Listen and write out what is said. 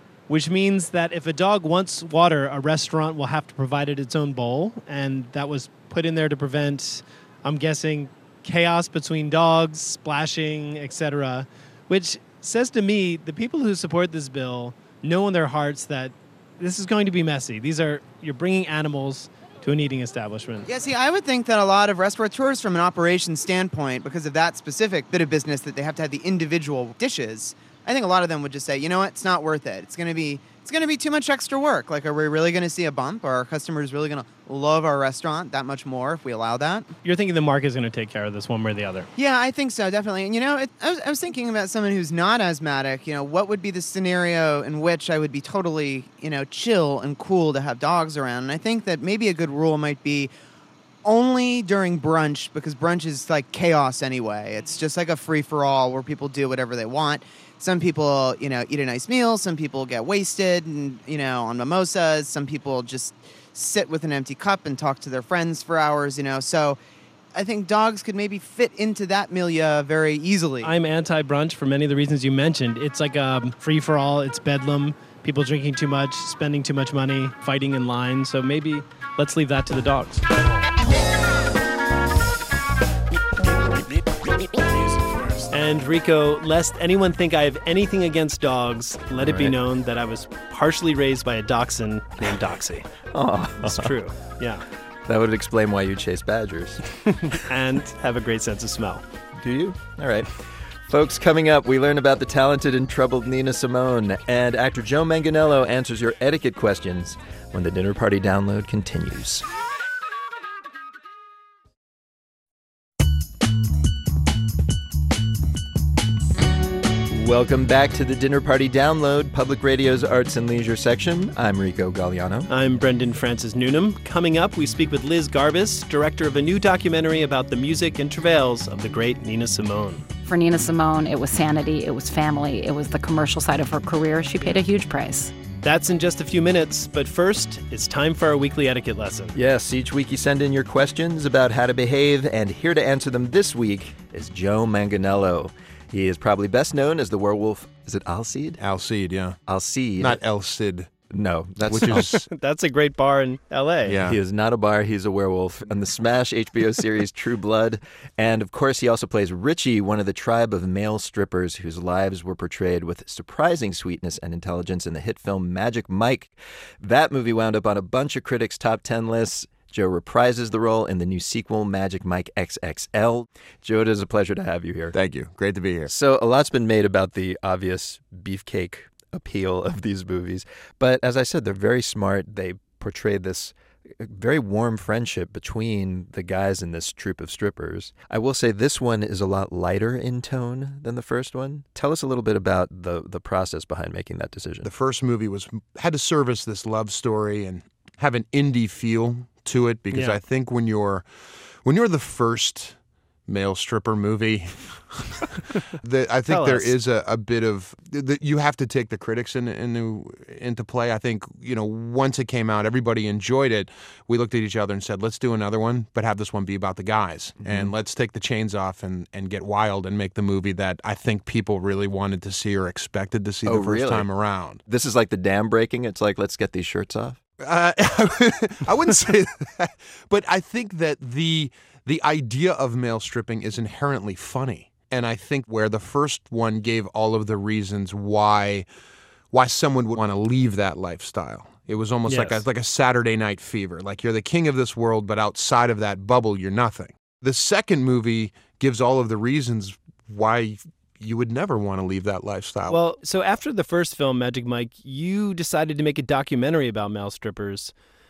which means that if a dog wants water, a restaurant will have to provide it its own bowl. And that was put in there to prevent, I'm guessing, chaos between dogs, splashing, etc. Which says to me, the people who support this bill know in their hearts that this is going to be messy. These are, you're bringing animals to an eating establishment. Yeah, see, I would think that a lot of restaurateurs, from an operations standpoint, because of that specific bit of business that they have to have the individual dishes, I think a lot of them would just say, you know what, it's not worth it. It's going to be it's going to be too much extra work. Like, are we really going to see a bump? Are our customers really going to love our restaurant that much more if we allow that? You're thinking the market is going to take care of this one way or the other. Yeah, I think so, definitely. And you know, it, I, was, I was thinking about someone who's not asthmatic. You know, what would be the scenario in which I would be totally, you know, chill and cool to have dogs around? And I think that maybe a good rule might be only during brunch because brunch is like chaos anyway. It's just like a free for all where people do whatever they want. Some people, you know, eat a nice meal. Some people get wasted and, you know, on mimosas. Some people just sit with an empty cup and talk to their friends for hours, you know. So I think dogs could maybe fit into that milieu very easily. I'm anti brunch for many of the reasons you mentioned. It's like um, free for all, it's bedlam, people drinking too much, spending too much money, fighting in line. So maybe let's leave that to the dogs. And Rico, lest anyone think I have anything against dogs, let it be Right. known that I was partially raised by a dachshund named Doxy. Oh, It's true. Yeah. That would explain why you chase badgers. and have a great sense of smell. Do you? All right. Folks, coming up, we learn about the talented and troubled Nina Simone, and actor Joe Manganiello answers your etiquette questions when the dinner party download continues. Welcome back to the Dinner Party Download, Public Radio's Arts and Leisure section. I'm Rico Gagliano. I'm Brendan Francis Newnam. Coming up, we speak with Liz Garbus, director of a new documentary about the music and travails of the great Nina Simone. For Nina Simone, it was sanity, it was family, it was the commercial side of her career. She paid a huge price. That's in just a few minutes, but first, it's time for our weekly etiquette lesson. Yes, each week you send in your questions about how to behave, and here to answer them this week is Joe Manganiello. He is probably best known as the werewolf. Is it Alcide? Alcide, yeah. Alcide. Not El Cid. No, that's Which is oh. That's a great bar in LA. Yeah. He is not a bar, he's a werewolf. On the Smash HBO series True Blood. And of course, he also plays Richie, one of the tribe of male strippers whose lives were portrayed with surprising sweetness and intelligence in the hit film Magic Mike. That movie wound up on a bunch of critics' top 10 lists. Joe reprises the role in the new sequel, Magic Mike XXL. Joe, it is a pleasure to have you here. Thank you. Great to be here. So, a lot's been made about the obvious beefcake appeal of these movies. But as I said, they're very smart. They portray this uh, very warm friendship between the guys in this troupe of strippers. I will say this one is a lot lighter in tone than the first one. Tell us a little bit about the the process behind making that decision. The first movie was had to service this love story and have an indie feel to it because Yeah. I think when you're when you're the first male stripper movie, the, I think Tell there us. is a, a bit of that you have to take the critics in, into into play. I think you know once it came out, everybody enjoyed it. We looked at each other and said, "Let's do another one, but have this one be about the guys, Mm-hmm. and let's take the chains off and and get wild and make the movie that I think people really wanted to see or expected to see Oh, the first really? time around." This is like the dam breaking. It's like let's get these shirts off. Uh, I wouldn't say that, but I think that the the idea of male stripping is inherently funny, and I think where the first one gave all of the reasons why why someone would want to leave that lifestyle. It was almost like a, like a Saturday night fever. Like you're the king of this world, but outside of that bubble, you're nothing. The second movie gives all of the reasons why you would never want to leave that lifestyle. Well, so after the first film, Magic Mike, you decided to make a documentary about male strippers.